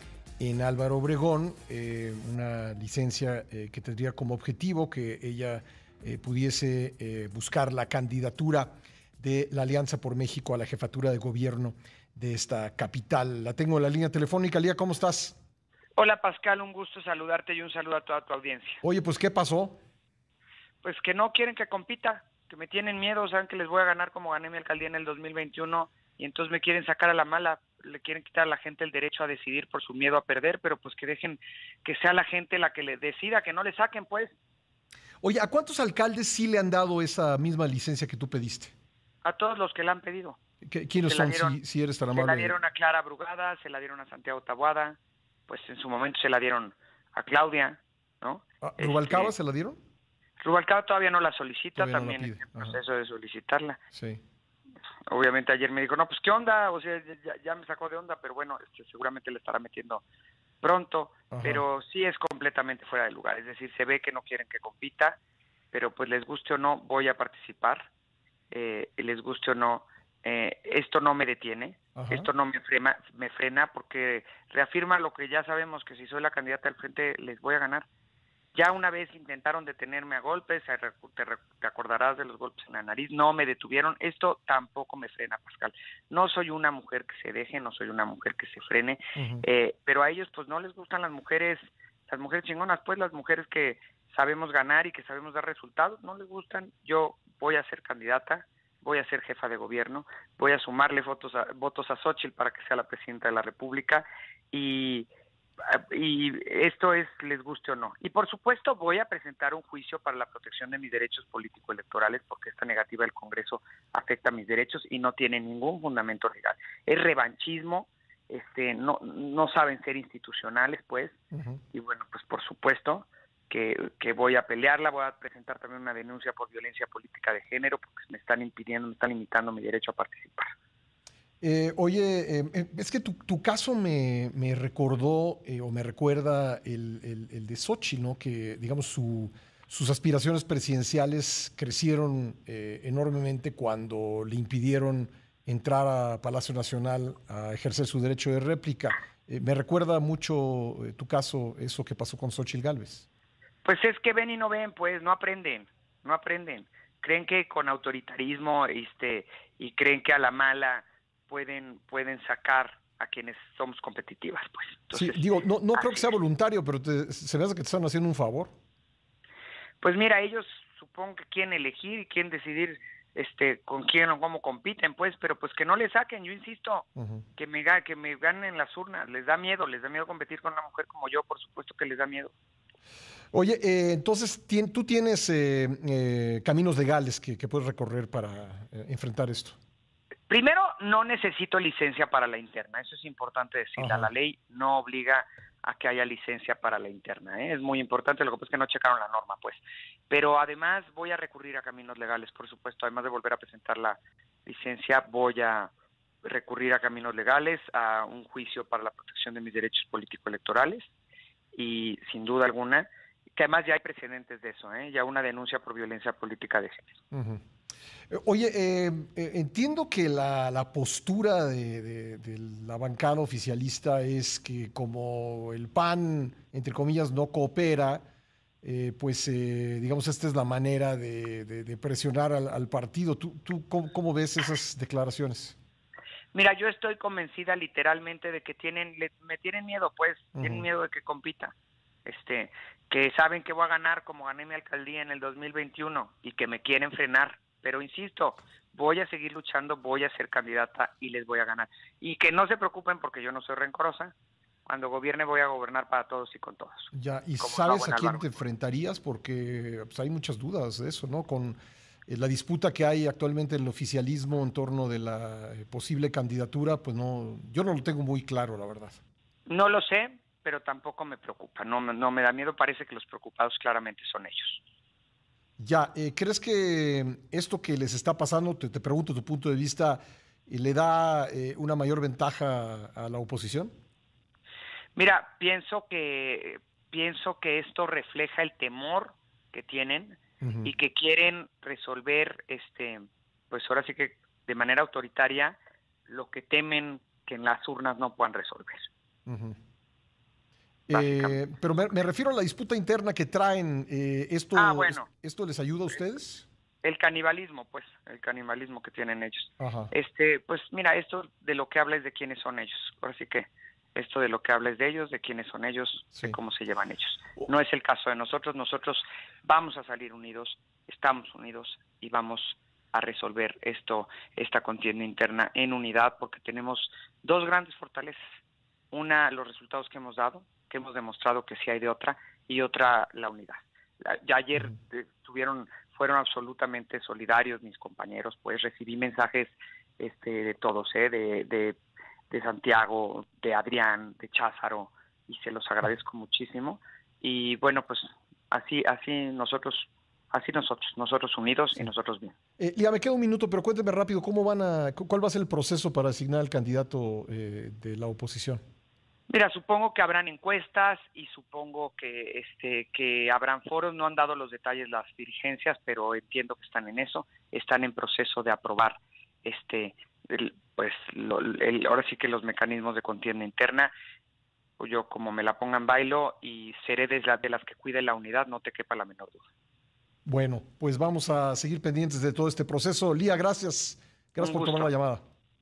en Álvaro Obregón, eh, una licencia eh, que tendría como objetivo que ella pudiese buscar la candidatura de la Alianza por México a la jefatura de gobierno de esta capital. La tengo en la línea telefónica. Lía, ¿cómo estás? Hola Pascal, un gusto saludarte y un saludo a toda tu audiencia. Oye, pues ¿qué pasó? Pues que no quieren que compita, que me tienen miedo, saben que les voy a ganar como gané mi alcaldía en el 2021 y entonces me quieren sacar a la mala, le quieren quitar a la gente el derecho a decidir por su miedo a perder, pero pues que dejen que sea la gente la que le decida, que no le saquen pues. Oye, ¿a cuántos alcaldes sí le han dado esa misma licencia que tú pediste? A todos los que la han pedido. ¿Quiénes son, si, eres tan amable? Se la dieron a Clara Brugada, se la dieron a Santiago Tabuada, pues en su momento se la dieron a Claudia, ¿no? Ah, ¿Rubalcaba este, se la dieron? Rubalcaba todavía no la solicita, también en el proceso de solicitarla. Sí. Obviamente ayer me dijo, no, pues qué onda, o sea, ya, me sacó de onda, pero bueno, este, seguramente le estará metiendo pronto, pero sí es completamente fuera de lugar, es decir, se ve que no quieren que compita, pero pues les guste o no, voy a participar, eh, les guste o no, eh, esto no me detiene, esto no me frena, me frena porque reafirma lo que ya sabemos, que si soy la candidata del frente les voy a ganar. Ya una vez intentaron detenerme a golpes, te, acordarás de los golpes en la nariz, no me detuvieron, esto tampoco me frena, Pascal. No soy una mujer que se deje, no soy una mujer que se frene, eh, pero a ellos pues no les gustan las mujeres, las mujeres chingonas, pues las mujeres que sabemos ganar y que sabemos dar resultados, no les gustan, yo voy a ser candidata, voy a ser jefa de gobierno, voy a sumarle votos a, votos a Xochitl para que sea la presidenta de la República y, y esto es, les guste o no. Y por supuesto voy a presentar un juicio para la protección de mis derechos político-electorales porque esta negativa del Congreso afecta a mis derechos y no tiene ningún fundamento legal. Es revanchismo, este, no, no saben ser institucionales, pues, y bueno, pues por supuesto que, voy a pelearla, voy a presentar también una denuncia por violencia política de género, porque me están impidiendo, me están limitando mi derecho a participar. Eh, oye, eh, eh, es que tu, caso me, recordó o me recuerda el, de Sochi, ¿no? Que, digamos, sus aspiraciones presidenciales crecieron enormemente cuando le impidieron entrar a Palacio Nacional a ejercer su derecho de réplica. me recuerda mucho tu caso, eso que pasó con Xochitl Gálvez. Pues es que ven y no ven, pues no aprenden, no aprenden. Creen que con autoritarismo este y creen que a la mala pueden pueden sacar a quienes somos competitivas, pues. sí, digo, no, no creo que sea voluntario, pero se ve que te están haciendo un favor. Pues mira, ellos supongo que quieren elegir y quieren decidir este con quién o cómo compiten, pues, pero pues que no le saquen, yo insisto, que me que me ganen las urnas, les da miedo, les da miedo competir con una mujer como yo, por supuesto que les da miedo. Oye, eh, entonces tú tienes eh, eh, caminos legales que, puedes recorrer para enfrentar esto. Primero, no necesito licencia para la interna, eso es importante decirlo. La ley no obliga a que haya licencia para la interna, es muy importante, lo que pasa es que no checaron la norma, pues. Pero además voy a recurrir a caminos legales, por supuesto, además de volver a presentar la licencia, voy a recurrir a caminos legales, a un juicio para la protección de mis derechos político-electorales y sin duda alguna que además ya hay precedentes de eso, ¿eh? ya una denuncia por violencia política de género. Eh, oye, eh, entiendo que la, postura de, la bancada oficialista es que como el PAN, entre comillas, no coopera, pues digamos, esta es la manera de, presionar al, partido. ¿Tú, tú cómo, ves esas declaraciones? Mira, yo estoy convencida literalmente de que tienen, me tienen miedo, pues, tienen miedo de que compita este, que saben que voy a ganar como gané mi alcaldía en el 2021 y que me quieren frenar. Pero insisto, voy a seguir luchando, voy a ser candidata y les voy a ganar. Y que no se preocupen porque yo no soy rencorosa. Cuando gobierne voy a gobernar para todos y con todos. Ya, ¿y sabes a quién te enfrentarías? Porque pues, hay muchas dudas de eso, ¿no? Con eh, la disputa que hay actualmente en el oficialismo en torno de la eh, posible candidatura, pues no, yo no lo tengo muy claro, la verdad. No lo sé, pero tampoco me preocupa, no, no me da miedo, parece que los preocupados claramente son ellos. Ya, eh, ¿crees que esto que les está pasando, te, pregunto tu punto de vista, eh, le da eh, una mayor ventaja a la oposición? Mira, pienso que pienso que esto refleja el temor que tienen y que quieren resolver, este, pues ahora sí que de manera autoritaria, lo que temen que en las urnas no puedan resolver. Eh, pero me, refiero a la disputa interna que traen. Eh, esto, ah, bueno. ¿Esto les ayuda a ustedes? El canibalismo, pues, el canibalismo que tienen ellos. Este, pues mira, esto de lo que habla es de quiénes son ellos. Ahora sí que esto de lo que habla es de ellos, de quiénes son ellos, de cómo se llevan ellos. No es el caso de nosotros. Nosotros vamos a salir unidos, estamos unidos y vamos a resolver esto, esta contienda interna en unidad, porque tenemos dos grandes fortalezas. Una, los resultados que hemos dado, que hemos demostrado que sí hay de otra, y otra, la unidad. Ya ayer tuvieron, fueron absolutamente solidarios mis compañeros, pues recibí mensajes este, de todos, ¿eh? de, de, de Santiago, de Adrián, de Cházaro, y se los agradezco muchísimo. Y bueno, pues así, así nosotros así nosotros, nosotros unidos y nosotros bien. Eh, me queda un minuto, pero cuénteme rápido, ¿cómo van a, ¿cuál va a ser el proceso para asignar al candidato eh, de la oposición? Mira, supongo que habrán encuestas y supongo que este que habrán foros. No han dado los detalles las dirigencias, pero entiendo que están en eso. Están en proceso de aprobar este pues ahora sí que los mecanismos de contienda interna. Pues yo como me la pongan bailo y seré de las, de las que cuide la unidad, no te quepa la menor duda. Bueno, pues vamos a seguir pendientes de todo este proceso. Lía, gracias. Gracias por tomar la llamada.